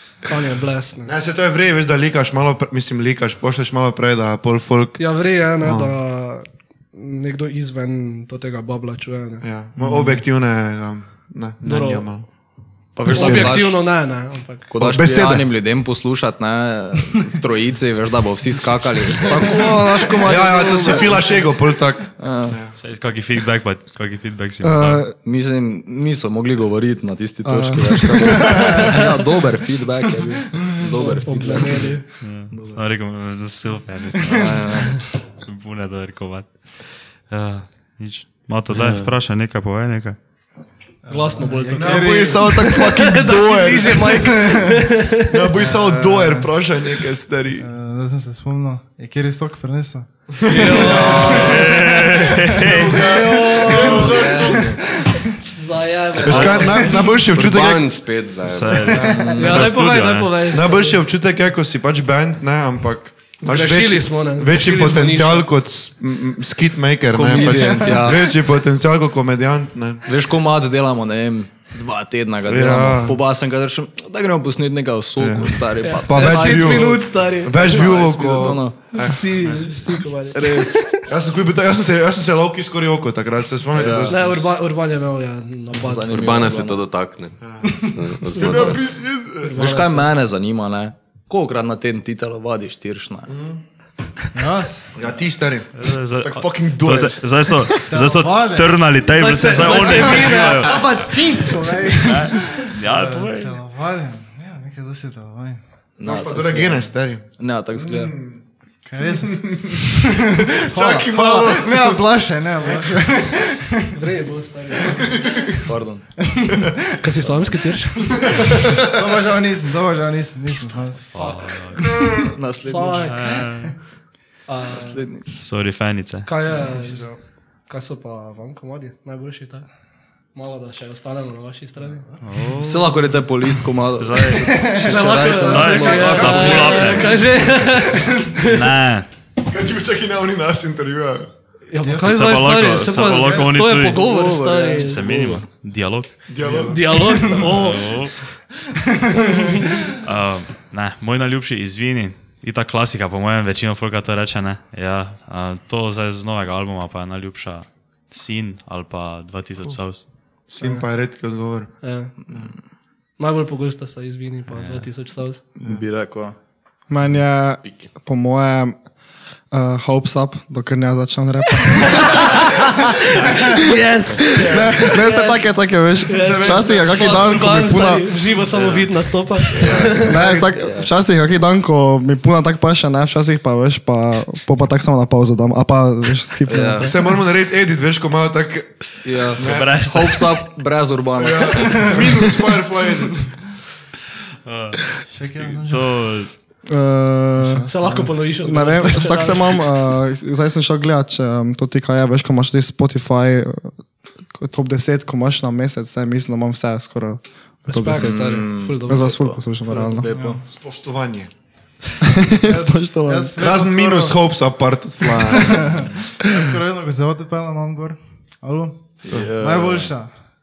Kan je blesne. Ne, se to je vrej, veš, da likaš malo, pre, mislim, likaš, pošleš malo prej, da pol folk. Ja, vrej je, No. ne, da nekdo izven to tega babla čuje. Ne. Ja, mo- objektivne, um, ne, ne, Mhm. Dobro. nimamo. Pa veš, da Objektivno ne, ne, ampak. Ko daš Besede. pijanim ljudem poslušati, ne, v trojici, veš, da bo vsi skakali. Tako, Ja, ja, to se fila šego, pol tak. Saj, Kaki feedback, pa kaki feedback si. Uh, Eh, Mislim, niso mogli govoriti na tisti točki. Več, tako da- ja, dober feedback je bil. Dober feedback. Sam rekel, da si super, ja, bune da rekovat. Uh, nič. Mato, daj, vprašaj nekaj, povej nekaj. Glasno bolj tako. Ja, boji samo tak fucking doer. Že majka. Ja, boji samo doer, prošaj nekaj, stari. Da sem se spomnil, je kjer je sok prenesel. Zajebe. Veš kaj, naj, najboljši občutek je, Urban spet zdaj. Saj, Ja, ta daj povej, studio, daj ne. povej. najboljši občutek je, ko si pač band, ne, ampak imaš Zgrešili večji, smo, ne, večji zgrešili smo potencial kot s- m, m, skitmaker, ne, pač Komedijant, ja. večji potencial kot komedijant, ne. Veš, komat delamo, ne vem, dva tedna ga Ja. delamo. Ja. Pobasem ga, rečem, da gremo posneti nekaj v soku, ja. stari pa. Pa več 10 view, minut, stari. več view, ko... Ko... Vsi, vsi komadi. Res. Jaz sem, kupil ta- jaz sem se, jaz sem se lovki skoraj oko takrat, se spomnite, da sem... Ne, Urban, Urban je imel ja, napad. Zanimivo, no. Urbana se Urbana. to dotakne. Ja, Zelo dobro. Veš, kaj mene zanima, ne? Kolikrat na teden ti telovadiš, tiršna? Mhm. Jaz? Ja, ti stari. Zdaj- Tak fucking To doer. zdaj- Zdaj so, zdaj so Telovade. trnali, taj vrste, zdaj oni igrajo. Pa ti, povej. Ja, povej. Telovadim. Ja, nekaj dosti telovadim. Ne, Imaš No, pa Mm. dobre gene, stari. Ne, tako zgleda. Kaj res? Čakaj malo. Ne, oblaše, ne, oblaše. Vrej bo stari. Pardon. Kaj si sam skitirš? Dobro, žal nisem, dobro, žal nisem. Nisem no. sam. Naslednjič. Fuck. Eh. A, Naslednjič. Sorry, fanice. Kaj je? no. Kaj so pa vam komadi? Najboljši ta? Malo da še ostanemo na vaši strani. Se lahko rečete po listku malo. Zdaj, Če Še lahko- rajte, daj, čakaj, ja, da smo ja, lahko. Kaj že? ne. Kaj ti čakaj ne, oni nas intervjujajo. Ja, pa kaj Se zdaj pa stari? lahko- Se se pa, pa lahko oni to je tudi- pogovor ja, stari. Če se menimo, dialog. Dialog? O, Um, ne, moj najljubši izvini, ita klasika, po mojem, večino folka to reče. Ne? Ja, uh, to zdaj z novega albuma pa je najljubša Sin ali pa 2000 South. Sin pa je redki odgovor. ja. Najbolj pogosto se izvini Ja. pa 2000 saus. bi rekel. Meni je, po mojem, uh, hopes up, dokler ne začnem reči. yes! Ne, ne se take, take, veš. Včasih je kakšen dan, ko mi puna, Ja. V živo Ja. samo vid nastopa. ne, tak, včasih je kakšen dan, ko mi puna tako paše, ne, včasih pa veš, pa, pa, pa tako samo na pauzo dam, a pa veš, skipnem. Ja. Vse moramo narediti edit, veš, ko malo tak... Ja, Brez. Hopes up, brez urbana. Ja, minus Firefly edit. Še kjer? ne? To Uh, Se lahko ponoviš. Ne vem, vsak eh, se imam, uh, zdaj sem šel gledat, če um, to ti kaj je, veš, ko imaš ti Spotify, uh, top 10, ko imaš na mesec, saj mislim, da imam vse skoraj. v Top 10. stari, ful dobro. Jaz vas ful poslušam, realno. Lepo. Spoštovanje. Spoštovanje. Razen minus hopes apart od fly. Jaz skoraj vedno, ko se odpeljem, imam gor. Alo? Ja. Najboljša.